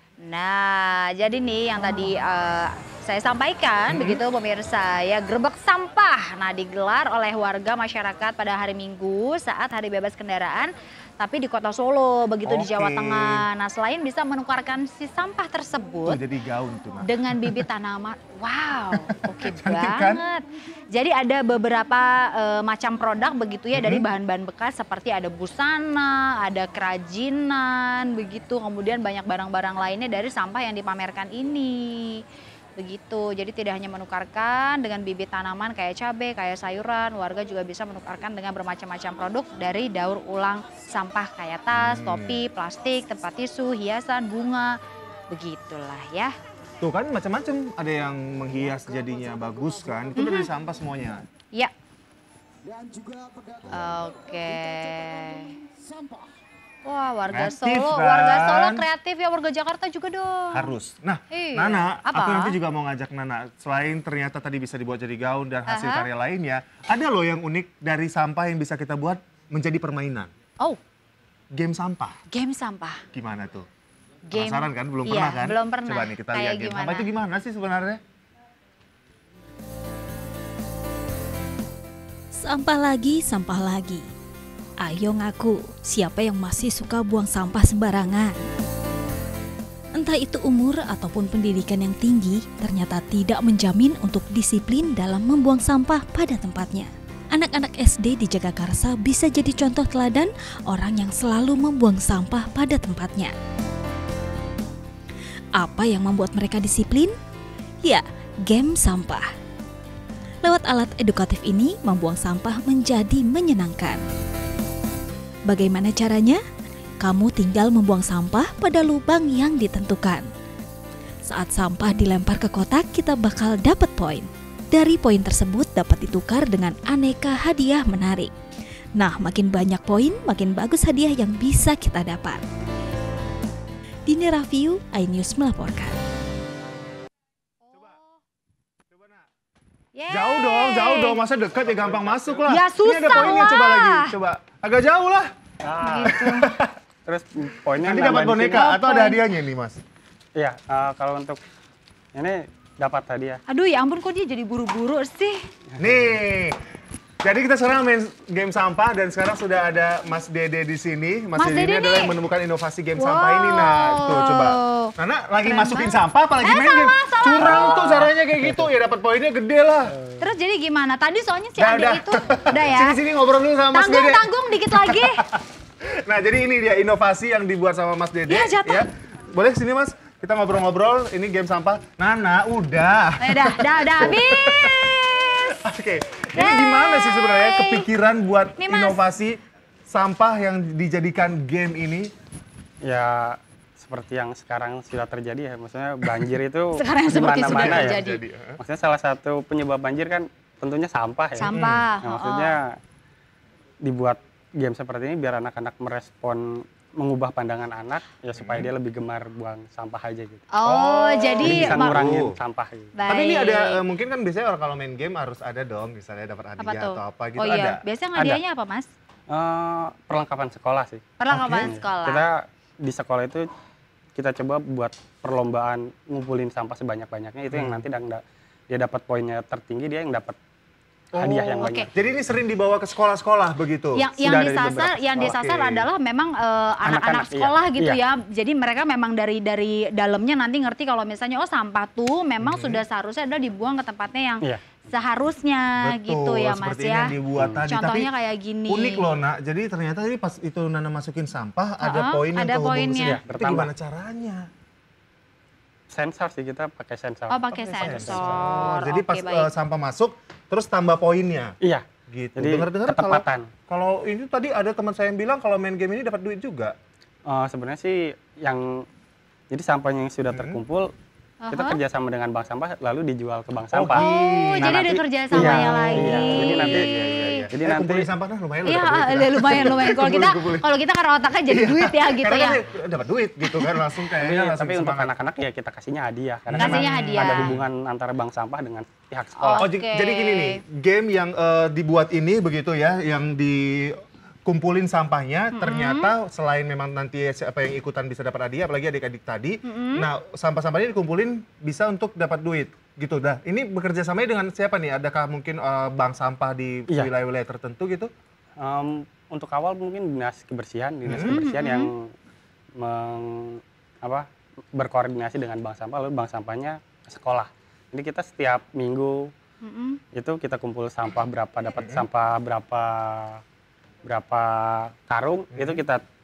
Nah, jadi nih yang tadi eh, saya sampaikan Hmm. begitu pemirsa ya gerbek sampah. Nah, digelar oleh warga masyarakat pada hari Minggu saat hari bebas kendaraan tapi di Kota Solo begitu di Jawa. Tengah. Nah, selain bisa menukarkan si sampah Tuh tersebut jadi gaun tuh, Nah. dengan bibit tanaman. Wow, oke kan? banget. Jadi ada beberapa eh, macam produk begitu ya dari bahan-bahan bekas seperti ada busana, ada kerajinan begitu, kemudian banyak barang-barang lainnya dari sampah yang dipamerkan ini. Begitu. Jadi tidak hanya menukarkan dengan bibit tanaman kayak cabai, kayak sayuran, warga juga bisa menukarkan dengan bermacam-macam produk dari daur ulang sampah kayak tas, Hmm. topi, plastik, tempat tisu, hiasan, bunga. Begitulah ya. Tuh kan macam-macam, ada yang menghias jadinya bagus kan, itu dari sampah semuanya. Ya. Oke. Wah, warga Kreatif, Solo, kan? warga Solo kreatif ya, warga Jakarta juga dong. Harus. Nah, Iya. Nana, Apa? aku nanti juga mau ngajak Nana. Selain ternyata tadi bisa dibuat jadi gaun dan hasil Aha. karya lainnya, ada loh yang unik dari sampah yang bisa kita buat menjadi permainan. Oh, Game sampah. game sampah. Gimana tuh? Game. Penasaran kan? Belum Iya, pernah kan? belum pernah. Coba nih kita Kayak lihat game gimana? sampah itu gimana sih sebenarnya? Sampah lagi, sampah lagi. Ayo ngaku, siapa yang masih suka buang sampah sembarangan? Entah itu umur ataupun pendidikan yang tinggi, ternyata tidak menjamin untuk disiplin dalam membuang sampah pada tempatnya. Anak-anak SD di Jagakarsa bisa jadi contoh teladan orang yang selalu membuang sampah pada tempatnya. Apa yang membuat mereka disiplin? Ya, game sampah. Lewat alat edukatif ini, membuang sampah menjadi menyenangkan. Bagaimana caranya? Kamu tinggal membuang sampah pada lubang yang ditentukan. Saat sampah dilempar ke kotak, kita bakal dapat poin. Dari poin tersebut dapat ditukar dengan aneka hadiah menarik. Nah, makin banyak poin, makin bagus hadiah yang bisa kita dapat. Dini Review, iNews melaporkan. Yeay. Jauh dong, jauh dong. Masa dekat ya gampang masuk lah. Ya, Ini ada susah poinnya, coba lah. lagi. Coba. Agak jauh lah. Ah. Terus poinnya Nanti dapat boneka atau ada hadiahnya nih, Mas? Iya, eh, kalau untuk ini dapat hadiah. Aduh ya ampun kok dia jadi buru-buru sih. Nih. Jadi kita sekarang main game sampah dan sekarang sudah ada Mas Dede di sini. Mas, Mas Dede, ini Dede adalah nih. yang menemukan inovasi game Wow. sampah ini. Nah, tuh coba. Nana lagi Keren masukin banget. sampah apalagi Eh, main game. salah, salah. Curang tuh caranya kayak gitu. Ya dapat poinnya gede lah. Terus jadi gimana? Tadi soalnya si Udah, Ade udah. itu udah ya. Sini-sini ngobrol dulu sama Mas Tanggung Dede. tanggung dikit lagi. Nah, jadi ini dia inovasi yang dibuat sama Mas Dede. Ya, jatuh. Boleh sini Mas? Kita ngobrol-ngobrol. Ini game sampah. Nana, udah. Eh, dah, dah, dah habis. Oke, ini gimana sih sebenarnya kepikiran buat Nih, Mas. inovasi sampah yang dijadikan game ini? Ya seperti yang sekarang sudah terjadi ya, maksudnya banjir itu Sekarang di seperti sudah mana-mana ya. terjadi. Jadi. Maksudnya salah satu penyebab banjir kan tentunya sampah ya. Sampah. Nah, maksudnya dibuat game seperti ini biar anak-anak merespon mengubah pandangan anak ya supaya dia lebih gemar buang sampah aja gitu. Oh, Oh, jadi Jadi bisa ngurangin Oh. sampah gitu. Baik. Tapi ini ada eh, mungkin kan biasanya orang kalau main game harus ada dong misalnya dapat apa hadiah atau apa gitu oh ada. iya, biasanya hadiahnya apa, Mas? Eh, perlengkapan sekolah sih. Perlengkapan Iya. sekolah. Kita di sekolah itu kita coba buat perlombaan ngumpulin sampah sebanyak-banyaknya itu yang Hmm. nanti dan da- dia dapat poinnya tertinggi dia yang dapat hadiah yang oke. banyak. Jadi ini sering dibawa ke sekolah-sekolah begitu. yang yang ada di disasar yang disasar Oke. adalah memang eh, anak-anak iya. sekolah gitu Iya. ya. Jadi mereka memang dari dari dalamnya nanti ngerti kalau misalnya oh sampah tuh memang sudah seharusnya adalah dibuang ke tempatnya yang Iya. seharusnya Betul, gitu ya Mas seperti ya. yang dibuat tadi. Contohnya Tapi kayak gini. Unik loh nak, jadi ternyata ini pas itu Nana masukin sampah ada Ha-ha, poin yang ada poinnya. Iya, Itu bertambah. gimana caranya? Sensor sih kita pakai sensor. Oh pakai Pakai sensor. Jadi Oke, pas baik. eh, sampah masuk, terus tambah poinnya. Iya. Gitu. Jadi Dengar-dengar kalau kalau ini tadi ada teman saya yang bilang kalau main game ini dapat duit juga. Eh, sebenarnya sih yang jadi sampah yang sudah Hmm. terkumpul kita Aha. kerjasama dengan bank sampah lalu dijual ke bank Oh, sampah. Oh, Nah, jadi ada nanti- kerjasamanya iya, lagi. iya. Jadi nanti iya, iya. Jadi eh, nanti- kumpulin sampah nah lumayan loh Iya, dapat duit. ah, lumayan lumayan. Kalau kita Kumpulin, kalau kita karena otaknya jadi duit ya gitu Karena ya. kan dapat duit gitu kan langsung Tapi, kayaknya langsung tapi untuk anak-anak ya kita kasihnya hadiah karena Kasihnya hadiah. ada hubungan antara bank sampah dengan pihak sekolah. Oh, Oke. jadi gini nih, game yang eh, dibuat ini begitu ya, yang dikumpulin sampahnya, ternyata selain memang nanti siapa yang ikutan bisa dapat hadiah, apalagi adik-adik tadi, nah sampah-sampahnya dikumpulin bisa untuk dapat duit, gitu dah. Ini bekerja samanya dengan siapa nih? Adakah mungkin eh, bank sampah di Iya. wilayah-wilayah tertentu gitu? Em, untuk awal mungkin dinas kebersihan, dinas Hmm. kebersihan yang meng- apa berkoordinasi dengan bank sampah lalu bank sampahnya ke sekolah. Jadi kita setiap minggu Mm-mm. itu kita kumpul sampah berapa dapat sampah berapa berapa karung itu kita